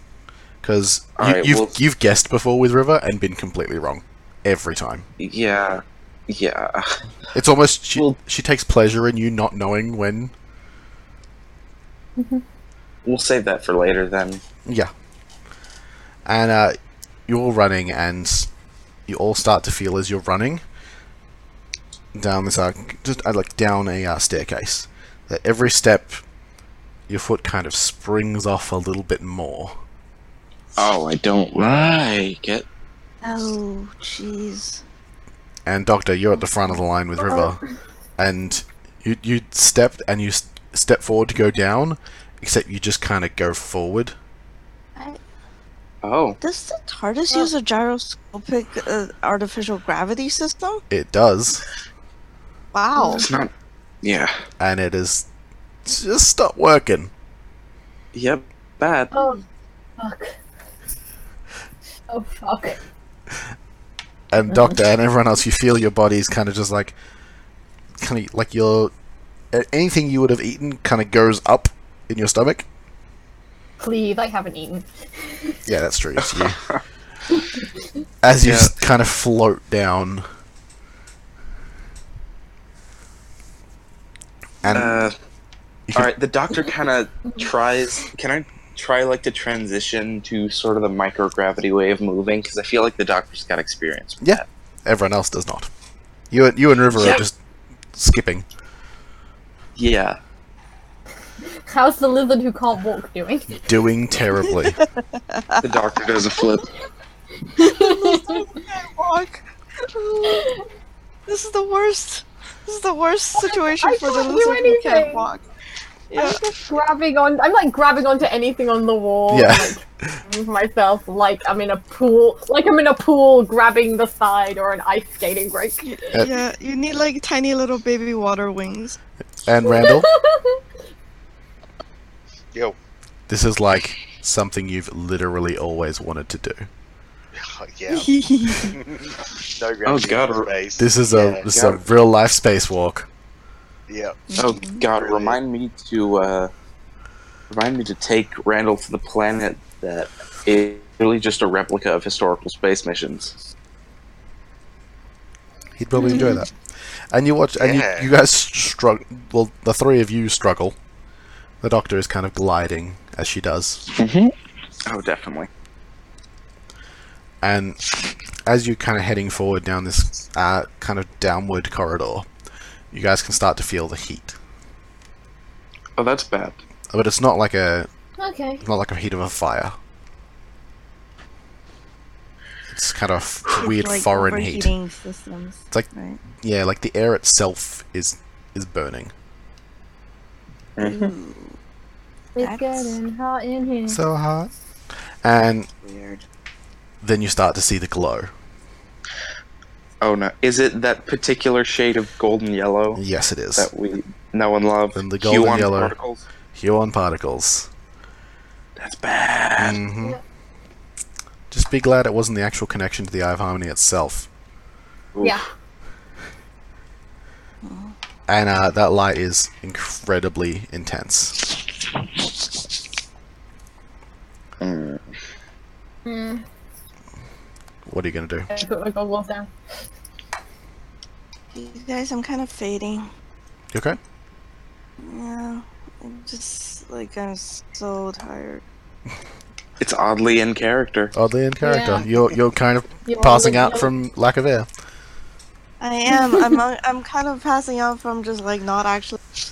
because you, Alright, you've well- you've guessed before with River and been completely wrong every time. Yeah, yeah. It's almost she Well- she takes pleasure in you not knowing when. We'll save that for later then. Yeah. And uh, you're all running, and you all start to feel as you're running down this uh, just uh, like down a uh, staircase that every step your foot kind of springs off a little bit more. Oh, I don't like it. Oh, jeez. And Doctor, you're at the front of the line with River, and you you step and you s- step forward to go down, except you just kind of go forward. Oh, Does the TARDIS use a gyroscopic uh, artificial gravity system? It does, Wow. it's not. Yeah. and it is just stop working. Yep. Bad. Oh, fuck. Oh, fuck. and Doctor and everyone else, you feel your body's kind of just like, kind of like your a- anything you would have eaten kind of goes up in your stomach. Please, I haven't eaten. Yeah, that's true. It's you. As you Yeah. s kind of float down, and Uh, you all can- right. The doctor kind of tries. Can I try like to transition to sort of the microgravity way of moving? Because I feel like the doctor's got experience. With Yeah. that. everyone else does not. You and you and River Yeah. are just skipping. Yeah. How's the lizard who can't walk doing? doing terribly. The doctor does a flip. Walk. This is the worst. This is the worst situation I for the can't do lizard who anything. can't walk. Yeah. I'm just grabbing on. I'm like grabbing onto anything on the wall. Yeah. Like, move myself like I'm in a pool. Like I'm in a pool grabbing the side or an ice skating rink. Y- Uh, yeah, you need like tiny little baby water wings. and Randall, Yo. this is like something you've literally always wanted to do. yeah. no gravity. Oh, Oh God, god. we're- Space. This is a Yeah, this is a real life spacewalk. Yeah. Oh God! Remind me to uh, remind me to take Randall to the planet that is really just a replica of historical space missions. He'd probably enjoy that. And you watch, and Mm-hmm. Yeah. you, you guys struggle. Well, the three of you struggle. The doctor is kind of gliding as she does, Oh, definitely. and as you're kind of heading forward down this uh, kind of downward corridor, you guys can start to feel the heat. Oh, that's bad. But it's not like a okay. not like a heat of a fire. It's kind of a weird like foreign heat. overheating systems. It's like Right. yeah, like the air itself is is burning. It's That's- getting hot in here. So hot. And Weird. then you start to see the glow. Oh no! Is it that particular shade of golden yellow Yes, it is. that we know and love? And the Hue golden on yellow. particles? Huon particles. That's bad. hmm Yeah. Just be glad it wasn't the actual connection to the Eye of Harmony itself. Yeah. And uh, that light is incredibly intense. Mm. Mm. What are you going to do? I put my goggles down. You guys, I'm kind of fading. You okay? Yeah, I'm just like I'm so tired. It's oddly in character. Oddly in Oh, character. Yeah. You're, you're kind of You're passing all out yellow. from lack of air. I am. I'm. uh, I'm kind of passing out from just like not actually